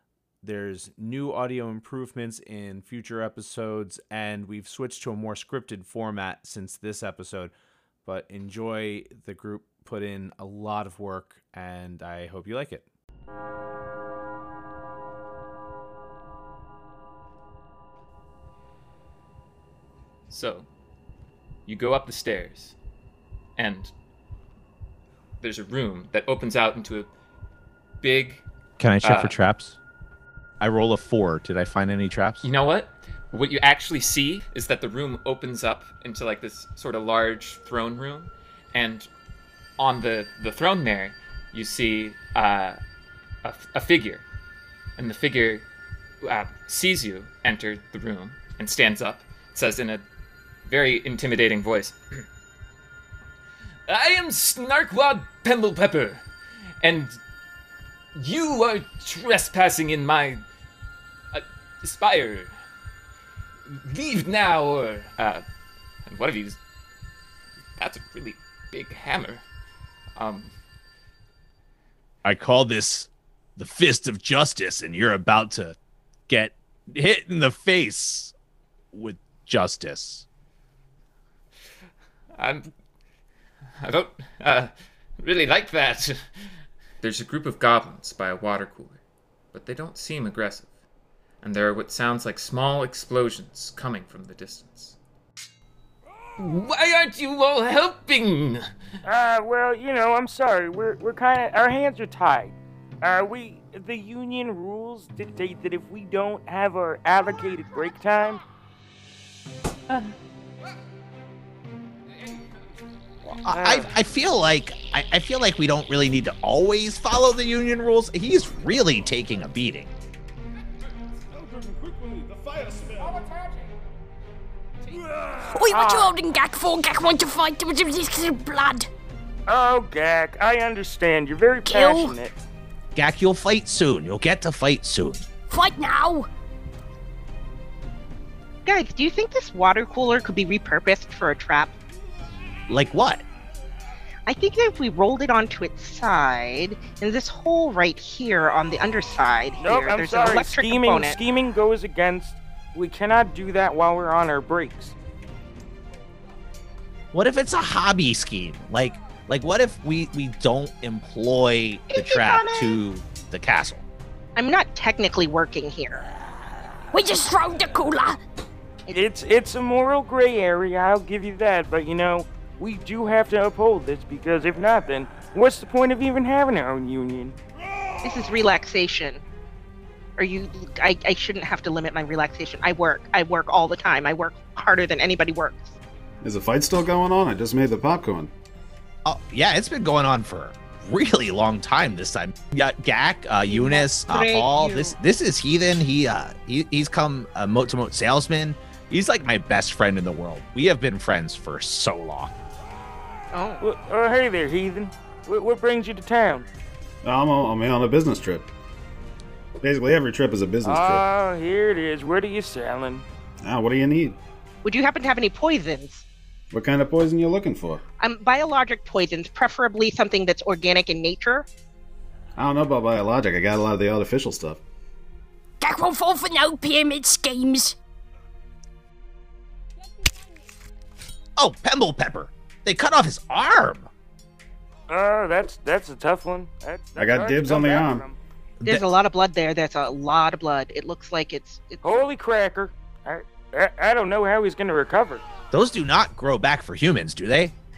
There's new audio improvements in future episodes, and we've switched to a more scripted format since this episode. But enjoy, the group put in a lot of work, and I hope you like it. So, you go up the stairs, and there's a room that opens out into a big. Can I check Uh, for traps? I roll a four. Did I find any traps? You know what? What you actually see is that the room opens up into like this sort of large throne room, and on the the throne there, you see uh, a, f- a figure, and the figure uh, sees you enter the room and stands up, says in a very intimidating voice, I am Snarkwad Pendlepepper, and you are trespassing in my uh, spire. Leave now, or uh, and one of you. That's a really big hammer. Um, I call this the fist of justice, and you're about to get hit in the face with justice. I'm. I don't uh, really like that. There's a group of goblins by a water cooler, but they don't seem aggressive, and there are what sounds like small explosions coming from the distance. Why aren't you all helping? Uh, well, you know, I'm sorry. We're we're kind of our hands are tied. Uh, we the union rules dictate that if we don't have our allocated break time, I, I feel like I, I feel like we don't really need to always follow the union rules. He's really taking a beating. Wait, what you holding Gak for? Gak want to fight with this blood. oh Gak, I understand. You're very Kill. passionate. Gak, you'll fight soon. You'll get to fight soon. Fight now! Guys, do you think this water cooler could be repurposed for a trap? Like what? I think that if we rolled it onto its side, and this hole right here on the underside here, Nope, I'm there's an sorry. electric Scheming component. scheming goes against. We cannot do that while we're on our breaks. What if it's a hobby scheme? Like like what if we we don't employ the Easy trap to coming. the castle? I'm not technically working here. We just throw the cooler! It's it's a moral gray area. I'll give you that. But you know, we do have to uphold this because if not, then what's the point of even having our own union? This is relaxation. Or you, I, I shouldn't have to limit my relaxation. I work. I work all the time. I work harder than anybody works. Is the fight still going on? I just made the popcorn. Oh yeah, it's been going on for a really long time this time. Yeah, Gak, uh, Eunice, uh, Great Paul. you. This this is Heathen. He uh he, he's come a moat to moat salesman. He's like my best friend in the world. We have been friends for so long. Oh, Well, oh, hey there, heathen. What, what brings you to town? I'm on, I'm on a business trip. Basically, every trip is a business Uh. Oh, here it is. What are you selling? trip. Ah, what do you need? would you happen to have any poisons? What kind of poison you looking for? Um, biologic poisons, preferably something that's organic in nature. I don't know about biologic. I got a lot of the artificial stuff. Gak won't fall for no pyramid schemes. Oh, Pemble Pepper. They cut off his arm. Oh, that's that's a tough one. That's, I got that's hard to dibs come on the back arm. from. There's a lot of blood there. There's a lot of blood. It looks like it's. it's Holy cracker! I, I I don't know how he's gonna recover. Those do not grow back for humans, do they?